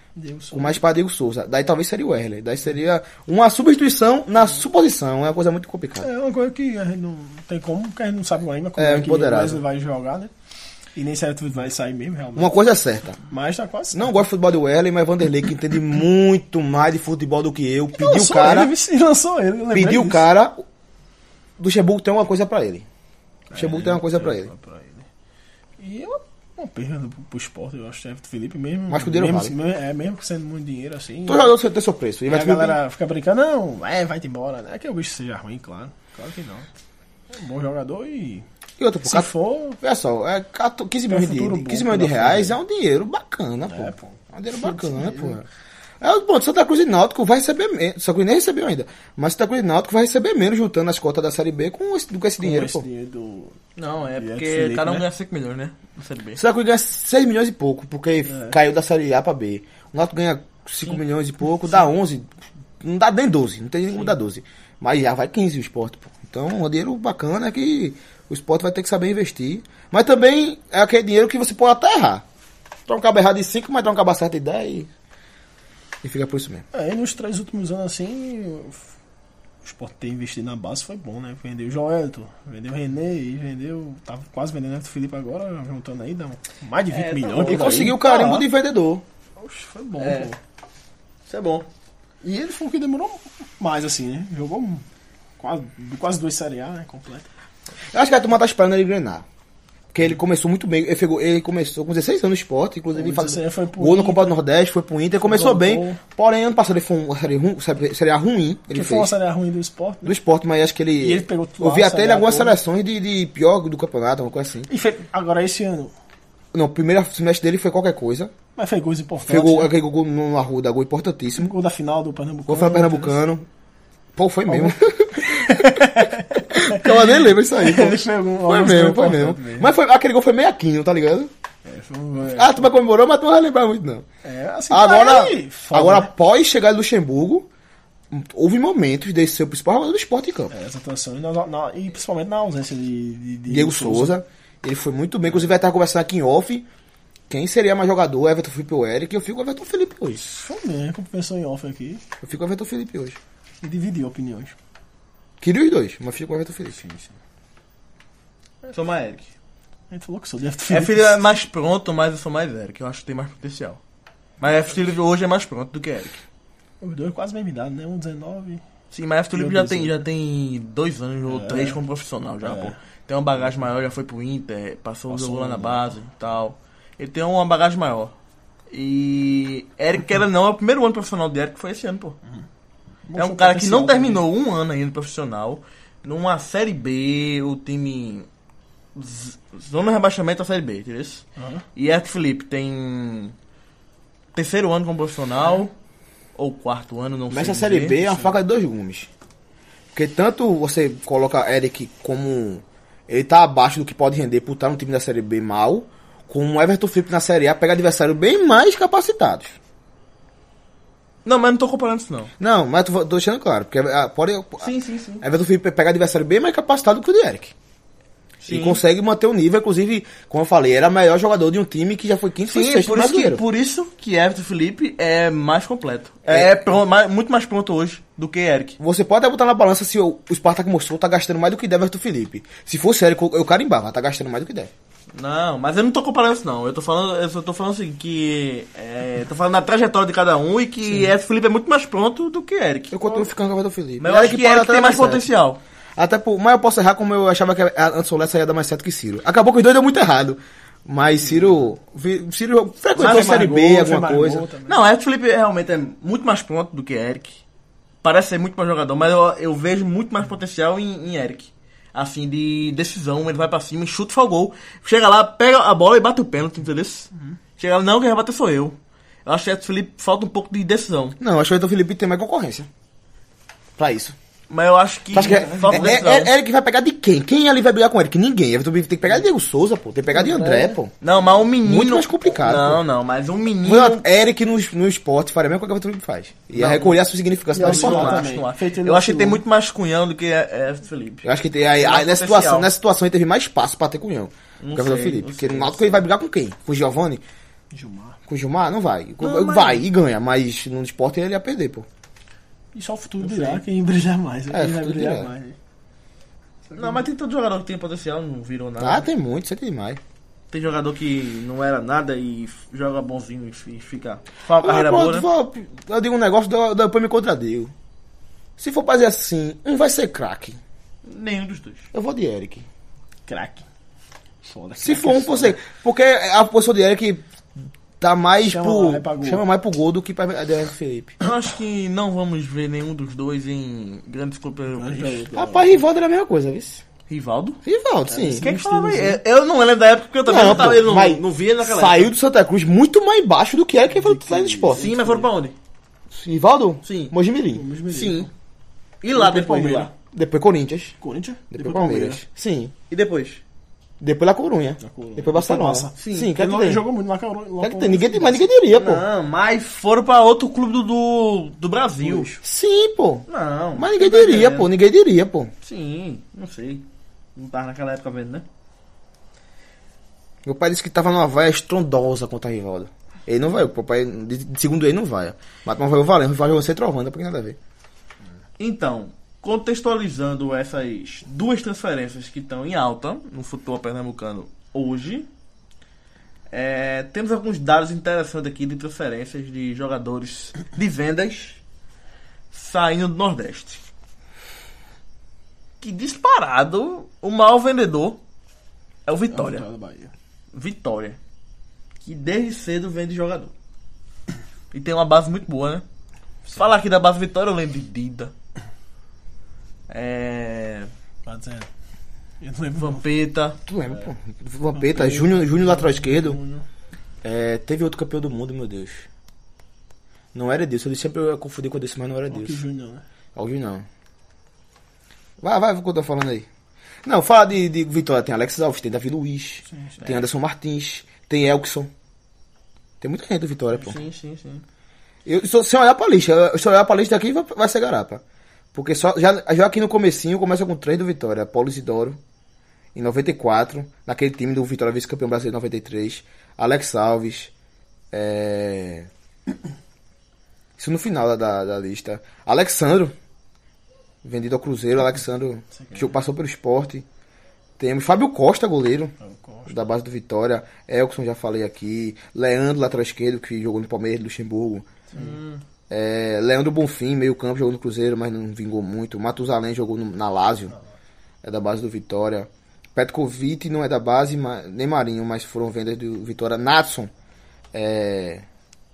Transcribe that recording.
Deus. com mais para Diego Souza. Daí talvez seria o Erle. Daí seria uma substituição na suposição. É uma coisa muito complicada. É uma coisa que a gente não tem como, porque a gente não sabe ainda como É, é, que o empoderado. Wesley vai jogar, né? E nem certo vai sair mesmo, realmente. Uma coisa é certa. Mas tá quase. Não gosto de futebol do Erle, mas Vanderlei, que entende muito mais de futebol do que eu, pediu o Lançou cara. Ele, vixe, lançou ele. eu lembrei pediu o disso. cara. O Luxemburgo tem uma coisa pra ele. O É, Luxemburgo tem uma coisa pra ele. Pra ele. E é uma, uma perda pro, pro esporte, eu acho, Everton Felipe mesmo. Mas que o dinheiro mesmo, vale. É, mesmo sendo muito dinheiro assim. Todo Então, jogador tem seu preço. E E vai a subir galera fica brincando, não, é, vai-te embora. Não é que o bicho seja ruim, claro. Claro que não. É um bom jogador e. bem. E outro, pô, Se cat- for. Olha só, é 14, 15 milhões de, futuro bom 15 milhões de pra reais é frente. um dinheiro bacana, pô. É, É, pô. um dinheiro bacana, pô. É, o ponto, Santa Cruz e Náutico vai receber menos. Santa Cruz nem recebeu ainda. Mas Santa Cruz e Náutico vai receber menos juntando as cotas da Série B com esse, com esse dinheiro, com esse pô. dinheiro do. Não, é E é porque Felipe, cada um né? ganha 5 milhões, né? Não sei bem. Santa Cruz ganha 6 milhões e pouco, porque É. caiu da Série A pra B. O Náutico ganha 5 milhões e pouco, dá 11. Não dá nem 12, não tem nem como dar 12. Mas já vai 15 o esporte, pô. Então, é um dinheiro bacana que o esporte vai ter que saber investir. Mas também é aquele dinheiro que você pode até errar. Toma um cabo errado de 5, mas toma um cabo certo de 10 e... e fica por isso mesmo. Aí É, nos três últimos anos assim. O o Sport ter investido na base foi bom, né? Vendeu o Joelito, vendeu o René, e vendeu. Tava quase vendendo o Everton Felipe agora, juntando aí, dá um- mais de 20 tá milhões. bom. por E aí. conseguiu o carimbo Tá de vendedor. lá. Oxe, foi bom, É. pô. Isso é bom. E ele foi o que demorou mais, assim, né? Jogou quase, quase duas Série A, né? Completo. Eu acho que a turma tá esperando ele engrenar. Porque ele começou muito bem. Ele, pegou- ele começou com 16 anos no esporte, inclusive ele Com faz 16 anos foi pro gol no Inter. Copa do Nordeste, foi pro Inter, começou Voltou. bem. Porém, ano passado ele foi uma série, ru, série- série A ruim, ele Que foi uma fez. Série A ruim do esporte, né? Do esporte, mas acho que ele. E ele pegou eu titular, vi até Série ele A algumas toda. seleções de, de pior do campeonato, alguma coisa assim. E fe- agora esse ano, Não, o primeiro semestre dele foi qualquer coisa. mas fez gols importantes. Foi gol, né? Um aquele gol no Arruda, gol importantíssimo. Gol da final do Pernambucano. Gol foi Pernambucano. Pô, foi mesmo. eu nem lembro isso aí. pô. Ele fez algum- Foi alguns gols mesmo, foi mesmo. importantes é mesmo. Mas foi, aquele gol foi meio aquinho, tá ligado? É, foi um- é, Ah, tu vai comemorou, mas tu não vai lembrar muito, não. é, assim, Ah, Agora, aí, foda, agora né? após chegar em Luxemburgo, houve momentos desse ser o principal jogador do esporte em campo. É, Essa atuação, e, na- na- e principalmente na ausência de, de- de Diego Souza, ele foi muito bem. Inclusive, vai estar conversando aqui em off. Quem seria mais jogador, Everton Felipe ou Eric? Eu fico com o Everton Felipe hoje. Foi mesmo, como pensou em off aqui, Eu fico com o Everton Felipe hoje. e dividiu opiniões. Queria os dois, mas fico com o Everton Felipe. Sou mais Eric. A gente falou que sou de Everton É Felipe. filho é mais pronto, mas eu sou mais Eric. Eu acho que tem mais potencial. Mas F Felipe hoje é mais pronto do que Eric. Os dois quase mesma idade, né? Um 19. Sim, mas F Felipe Meu já tem, Deus, já tem dois anos ou É. três como profissional já, É. pô. Tem uma bagagem maior, já foi pro Inter, passou, né? Passou jogou lá na lá. base e tal. Ele tem uma bagagem maior. E Eric, quer ou não, é o primeiro ano profissional de Eric foi esse ano, pô. É um cara que não né? terminou um ano ainda profissional. Numa Série B, o time. z- Zona de rebaixamento da Série B, entendeu? Aham. E Eric Felipe tem. Terceiro ano como profissional. Ou quarto ano, não sei. Mas essa Série dizer. B é uma faca de dois gumes. Porque tanto você coloca Eric como. Ele tá abaixo do que pode render por estar no time da Série B mal, como Everton Felipe na Série A pega adversários bem mais capacitados. Não, mas não tô comparando isso, não. Não, mas tô, tô deixando claro, porque ah, pode, Sim, sim, sim. Everton Felipe pega adversário bem mais capacitado que o de Eric. Sim. E consegue manter o nível, inclusive, como eu falei, era o melhor jogador de um time que já foi quinto e Sim, sexto por isso, que, brasileiro. por isso que Everton Felipe é mais completo. É, pro- mais- muito mais pronto hoje do que Eric. Você pode até botar na balança se o, o Spartak mostrou tá gastando mais do que deve Everton Felipe. Se fosse Eric, eu eu carimbava, tá gastando mais do que deve. Não, mas eu não tô comparando isso, não. Eu tô falando, eu só tô falando assim, que. É, tô falando da trajetória de cada um e que Everton Felipe é muito mais pronto do que Eric. Eu continuo ficando com o Everton Felipe. mas eu acho que pode Eric até tem dar mais certo. potencial. Até por, mas eu posso errar como eu achava que a Anderson Lessa ia dar mais certo que Ciro. Acabou que os dois deu muito errado. Mas Ciro, vi- Ciro frequentou Mas a Série Margot, B, foi alguma Margot coisa. também. Não, Ed Felipe realmente é muito mais pronto do que Eric. Parece ser muito mais jogador, mas eu, eu vejo muito mais potencial em, em Eric. Assim, de decisão, ele vai pra cima, chuta e faz o gol. Chega lá, pega a bola e bate o pênalti, entendeu? Uhum. Chega lá, não, quem vai bater sou eu. Eu acho que Ed Felipe falta um pouco de decisão. Não, acho que o Everton Felipe tem mais concorrência. Pra isso. Mas eu acho que, Acho que é, falta é, decisão. é- é- Eric vai pegar de quem? Quem ali vai brigar com o Eric? Ninguém. Everton Felipe tem que pegar de Diego Souza, pô. Tem que pegar de André, pô. Não, mas um menino. Muito mais complicado, Não, não, mas um menino. Mas Eric no, no esporte faria a mesma coisa que o Everton Felipe faz. Ia recolher a sua significância Eu na acho Não lá história. acho, também. não acho. Feito ele Eu acho que vacilou. tem muito mais cunhão do que é, é Felipe. Eu acho que tem, aí, aí Mais nessa, potencial. situação, nessa situação aí teve mais espaço pra ter Cunhão. Não que o Everton sei, Felipe. não Porque sei, no não Náutico ele vai brigar com quem? Com o Giovanni? Gilmar. Com o Gilmar? Não vai. Não, mas- Vai e ganha, mas no esporte ele ia perder, pô. E só o futuro dirá quem brilha mais. É, quem vai futuro brilhar dirá. mais. né? Não, mas tem todo jogador que tem potencial, não virou nada. Ah, tem muito, você tem mais. Tem jogador que não era nada e f- joga bonzinho e fi- fica. Fala uma carreira Ah, pronto, boa. né? vou- eu digo um negócio, de- depois me contradigo. Se for fazer assim, um vai ser craque. Nenhum dos dois. Eu vou de Eric. Craque. Foda. Se craque for é um, foda. você. né? Porque a posição de Eric tá mais Chama pro. mais pra gol. chama mais pro gol do que pra a de Felipe. Eu acho que não vamos ver nenhum dos dois em grandes Mas, campeões. tá, Rapaz, Rivaldo era a mesma coisa, viu? Rivaldo? Rivaldo, sim. O que é que falava aí? É, Eu não lembro da época porque eu também não, pô, tava, eu não, mas não via naquela Saiu época. do Santa Cruz muito mais baixo do que era quem foi saindo do esporte. Sim, mas foram pra onde? Rivaldo? Sim. Mojimirim. vamos ver. E lá Depois depois? Palmeiras. lá. Depois Corinthians. Corinthians? Depois Palmeiras. Sim. E depois? Depois La Corunha. Corunha. Depois Barcelona. Depois Barça. Sim, Sim, quer que Ele tem? jogou muito lá, cara. Quer que tem? Ninguém, tem- mas ninguém diria, pô. Não, mas foram pra outro clube do, do, do Brasil. Sim, pô. Não. Mas ninguém eu tô diria, entendendo. pô. Ninguém diria, pô. Sim, não sei. Não tava naquela época vendo, né? Meu pai disse que tava numa vaia estrondosa contra a Rivaldo. Ele não vai, o papai, de- de- segundo ele, não vai. Mas mas vai o Valente, vai você trovando, porque nada a ver. Então, contextualizando essas duas transferências que estão em alta no futebol pernambucano hoje, é, temos alguns dados interessantes aqui de transferências de jogadores de vendas saindo do Nordeste. Que disparado, o maior vendedor é o Vitória. Vitória da Bahia. Vitória. Que desde cedo vende jogador. E tem uma base muito boa, né? Falar aqui da base Vitória, eu lembro de Dida. É. Pode ser. Eu não lembro. Vampeta. Tu lembra, pô. Vampeta, Júnior, Júnior lateral esquerdo. É, teve outro campeão do mundo, meu Deus. Não era disso, ele sempre eu confundi com desse, mas não era Que disso. Júnior, né? Alguém não. Vai, vai, o que eu tô falando aí. Não, fala de, de Vitória. Tem Alex Alves, tem Davi Luiz, sim. tem Anderson Martins, tem Elkson. Tem muita gente do Vitória, pô. Sim, sim, sim. Eu, se eu- se eu olhar pra lista, eu- se eu olhar pra lista aqui, vai, vai ser garapa. Porque só, já, já aqui no comecinho começa com três do Vitória. Paulo Isidoro, em 94, naquele time do Vitória vice-campeão brasileiro em 93. Alex Alves, é... Isso no final da- da, da lista. Alexandro, vendido ao Cruzeiro. Alexandro, que passou pelo esporte. Temos Fábio Costa, goleiro Eu gosto. da base do Vitória, Elkson já falei aqui, Leandro lateral esquerdo que jogou no Palmeiras, Luxemburgo. É, Leandro Bonfim, meio campo, jogou no Cruzeiro, mas não vingou muito. Matusalém jogou no, na Lazio, é da base do Vitória. Petkovic não é da base, ma- nem Marinho, mas foram vendas do Vitória. Natson, é,